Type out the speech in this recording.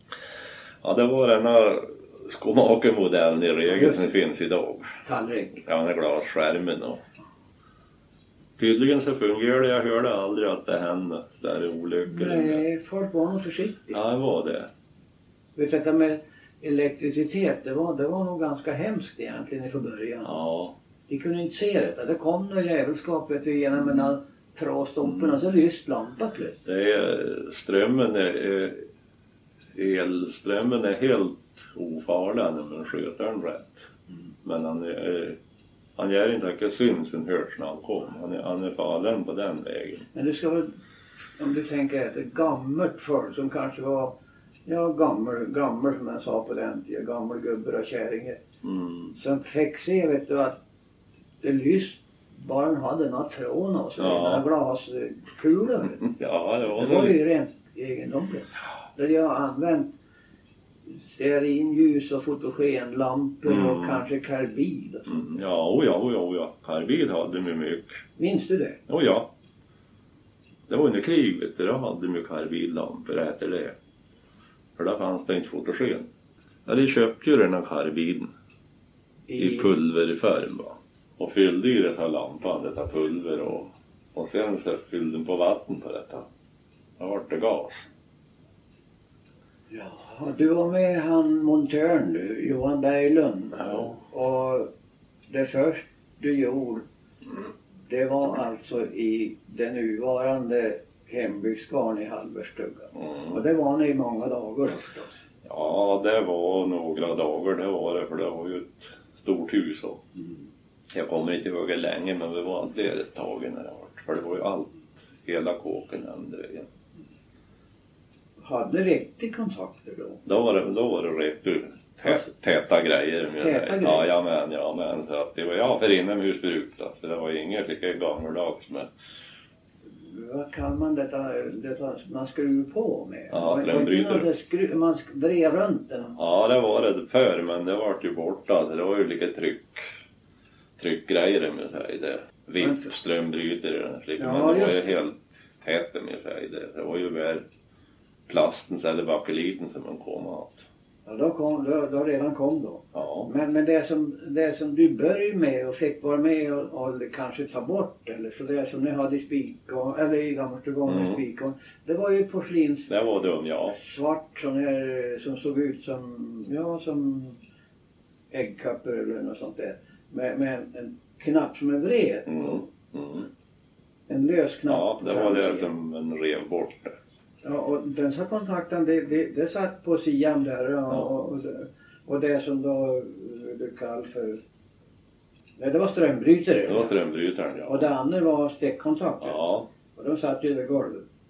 Ja, det var den här skomakermodellen i regel som finns idag. Tallrik. Ja, den här glasskärmen och... Tydligen så fungerar det. Jag hörde aldrig att det hände större olyckor. Nej, folk var nog försiktiga. Ja, det var det. Vet du, Detta med elektricitet, det var, det var nog ganska hemskt egentligen från början. Ja, Vi kunde inte se det. Det kom något jävelskap vet du, genom den här trasdumpen och så lyste lampan plötsligt. det är, strömmen är, är... eh, Elströmmen är helt ofarlig när man sköter den rätt. Mm. Men han, är, han gör inte mycket syns och hörs när han kom. Han är, han är farlig på den vägen. Men du ska väl, om du tänker efter, gammalt folk som kanske var, ja gammal, gammal som jag sa på den tiden, gammal gubbar och kärringar. Mm. Som fick se vet du att det lyste bara den hade den här tråden och så, Ja. den här glaskulan. vet du. Ja, det var, Det var det. ju rent egendomligt. Där jag har använt stearinljus och fotogenlampor och Mm. kanske karbid. och så. Mm. Ja, oja, oja, oja. Karbid hade vi mycket. Minns du det? Oja. Det var under kriget, då hade de ju karbidlampor, hette det. För där fanns det inte fotogen. Ja, de köpte ju den här karbiden i pulverform va. Och fyllde i den här lampan, detta pulver och, och sen så fyllde de på vatten på detta. Då vart det gas. Ja, du var med han montören du, Johan Berglund. Ja. Och det först du gjorde, det var alltså i det nuvarande hembygdsgarn i Halberstuga. Mm. Och det var ni i många dagar då förstås. Ja, det var några dagar det var det, för det var ju ett stort hus och jag kommer inte ihåg hur länge men vi var alltid där ett tag när det var. För det var ju allt, hela kåken hände igen. Hade riktigt kontakter då. Då var det, då var det rätt du, tä, täta grejer. Med Täta det. grejer? Ja, men, ja, men. Så att det var jag för inomhusbruk då, så det var inget lika gammaldags men Vad kan man detta, detta man skruvar på med? Ja, Var- var inte strömbrytare. något Skru, man sk- drev runt den. Ja, det var det förr, men det vart ju borta. Så det var ju lite tryck, tryckgrejer om jag säger det. Vift, strömbrytare och den slicken. Ja, Men det var ju just det. helt tätt om jag säger det. Det var ju väl plastens eller bakeliten som man kom åt. Ja, då, kom, då, då redan kom då. Ja. Men, men det, som, det som du började med och fick vara med och, och kanske ta bort eller så det som ni hade i spikgång, eller i Gammelstugång Mm. med spikgång. Det var ju porslins Det var dum ja. svart sån här som såg ut som, ja som äggkapper eller något sånt där. Med, med en, en knapp som är vred. Mm. Mm. En lös knapp. Ja, på det var det framsidan. som en rev bort. det. Ja, och den här kontakten, det, det, det satt på sidan där och, Ja. och, och, det, och det som då eh, du kallar för... Nej, det var strömbrytare. Det var strömbrytaren Och ja. det andra var steckkontakter. Ja, Och de satt ju över golvet.